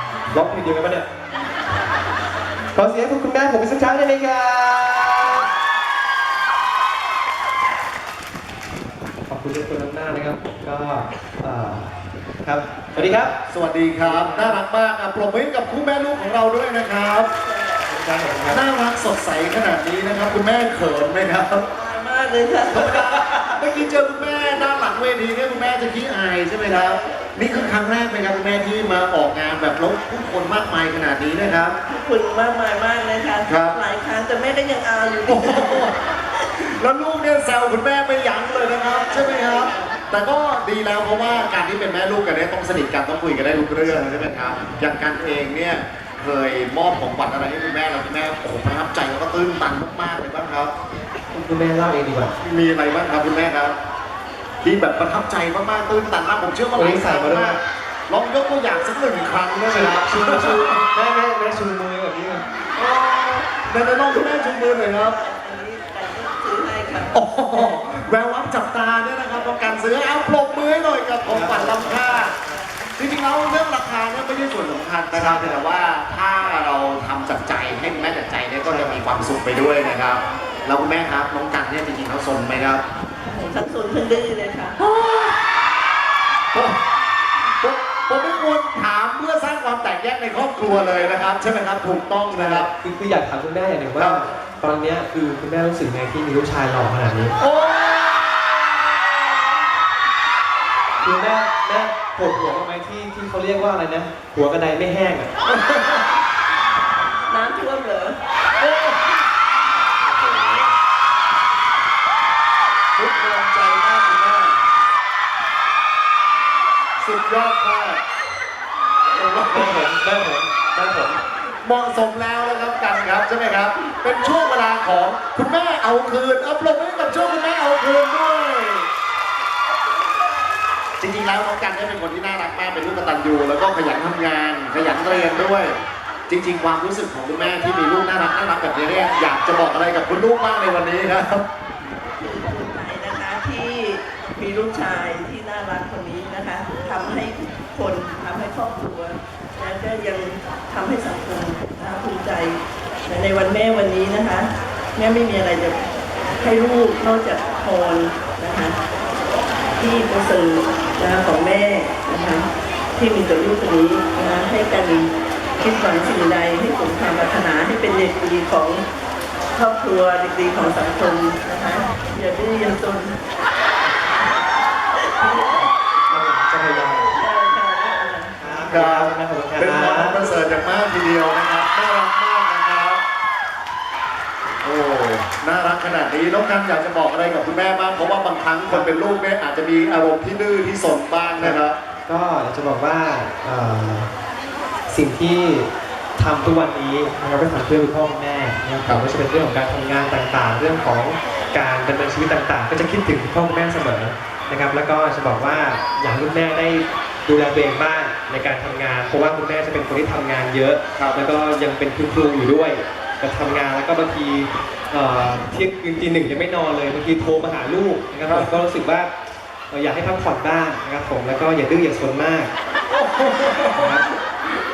ร้องเพลงเดียวกันปะเนี่ยขอเสียงคุณแม่ผมอีกสักครั้งได้ไหมครับขอบ คุณทุกคนมากๆนะครับ ก็เอ่อครับ สวัสดีครับ สวัสดีครับ น่ารักมากอะปรบมือให้กับคู่แม่ลูกของเราด้วยนะครับ น่ารักสดใสขนาดนี้นะครับ คุณแม่เขินไหมครับตายมากเลยค่ะ เมื่อกี้เจอคุณแม่ด้านหลังเวทีเนี่ยคุณแม่จะขี้อายใช่ไหมครับ นี่คือครั้งแรกไหมครับคุณแม่ที่มาออกงานแบบแล้วผู้คนมากมายขนาดนี้นะครับ ขอบคุณมากมายมากเลยค่ะ ครับ หลายครั้งแต่แม่ก็ยังอายอยู่โอ้โห แล้วลูกเนี่ยแซวคุณแม่ไม่ยั้งเลยนะครับใช่ไหมครับ แต่ก็ดีแล้วเพราะว่าการที่เป็นแม่ลูกกันเนี่ยต้องสนิทกันต้องคุยกันได้ทุกเรื่องใช่ไหมครับ อย่างกันเองเนี่ยเคยมอบของขวัญอะไรให้คุณแม่แล้วคุณแม่โอ้โหประทับใจแล้วก็ตื้นตันมากๆเลยบ้างครับ คุณแม่เล่าเองดีกว่า มีอะไรบ้างครับคุณแม่ครับ ที่แบบประทับใจมากๆตื้นตันมากผมเชื่อว่าหลายครั้งมากลองยกตัวอย่างสักหนึ่งครั้งได้ไหมครับชูชูแม่แม่แม่ชูมือแบบนี้เลยในในลองคุณแม่ชูมือหน่อยครับ โอ้โหแวววับจับตาเนี่ยนะครับต้องการซื้อเอาปรบมือให้หน่อยกับของขวัญล้ำค่าจริงๆแล้วเรื่องราคาเนี่ยไม่ใช่ส่วนสำคัญนะครับแต่ว่าถ้าเราทำจากใจให้คุณแม่จากใจเนี่ยก็จะมีความสุขไปด้วยนะครับแล้วคุณแม่ครับน้องกันเนี่ยจริงๆเขาสนไหมครับทั้งสุนทั้งดื้อเลยค่ะ ผมผมผมไม่ควรถามเพื่อสร้างความแตกแยกในครอบครัวเลยนะครับ ใช่ไหมครับถูกต้องนะครับ คือคืออยากถามคุณแม่อย่างหนึ่งว่าครับ ตอนเนี้ยคือคุณแม่รู้สึกไงที่มีลูกชายหล่อขนาดนี้โอ้คือแม่แม่ปวดหัวบ้างไหมที่ที่เขาเรียกว่าอะไรนะ หัวกระไดไม่แห้งอะน้ำท่วมเหรอทุกกำลังใจมากคุณแม่สุดยอดมากผมว่าแม่ผมแม่ผมแม่ผม เหมาะสมแล้วนะครับกันครับใช่ไหมครับ เป็นช่วงเวลาของคุณแม่เอาคืนเอาปรบมือให้กับช่วงคุณแม่เอาคืนด้วยจริงๆแล้วน้องกันเนี่ยเป็นคนที่น่ารักมากเป็นลูกกตัญญูแล้วก็ขยันทำงาน ขยันเรียนด้วย จริง ๆ ความรู้สึกของคุณแม่ที่มีลูกน่ารักน่ารักแบบนี้เนี่ยอยากจะบอกอะไรกับคุณลูกบ้างในวันนี้ครับ ภูมิใจนะคะที่มีลูกชายที่น่ารักคนนี้นะคะทำให้คนทำให้ครอบครัว แล้วก็ยังทำให้สังคม ใจและในวันแม่วันนี้นะคะ แม่ไม่มีอะไรจะให้ลูกนอกจากพรนะคะ ที่ประเสริฐนะคะของแม่นะคะที่มีต่อลูกคนนี้นะคะให้กันคิดหวังสิ่งใดให้สมความปรารถนาให้เป็นเด็กดีของครอบครัวเด็กดีของสังคมนะคะอย่าดื้ออย่าซนจะพยายามครับขอบคุณคเป็นหมอรับประเสริฐอย่างมากทีเดียวนะครับ น่ารักมากนะครับโอ้น่ารักขนาดนี้น้องกันอยากจะบอกอะไรกับคุณแม่บ้างเพราะว่าบางครั้งคนเป็นลูกเนี่ยอาจจะมีอารมณ์ที่ดื้อที่สนบ้างนะครับ ก็อยากจะบอกว่าเอ่อสิ่งที่ทำทุกวันนี้นะครับก็ทำเพื่อคุณพ่อคุณแม่นะครับไม่ว่าจะเป็นเรื่องของการทำงานต่างๆ เรื่องของการดำเนินชีวิตต่างๆ ก็จะคิดถึงคุณพ่อคุณแม่เสมอนะครับ แล้วก็จะบอกว่าอยากให้คุณแม่ได้ดูแลตัวเองบ้าง ในการทำงานเพราะว่าคุณแม่จะเป็นคนที่ทำงานเยอะครับแล้วก็ยังเป็นคุณครูอยู่ด้วยก็ทำงานแล้วก็บางทีเอ่อเที่ยงคืนตีหนึ่งยังไม่นอนเลยบางทีโทรมาหาลูกนะครับผมก็รู้สึกว่าเอ่ออยากให้พักผ่อนบ้างนะครับผมแล้วก็อย่าดื้ออย่าซนมากนะครับ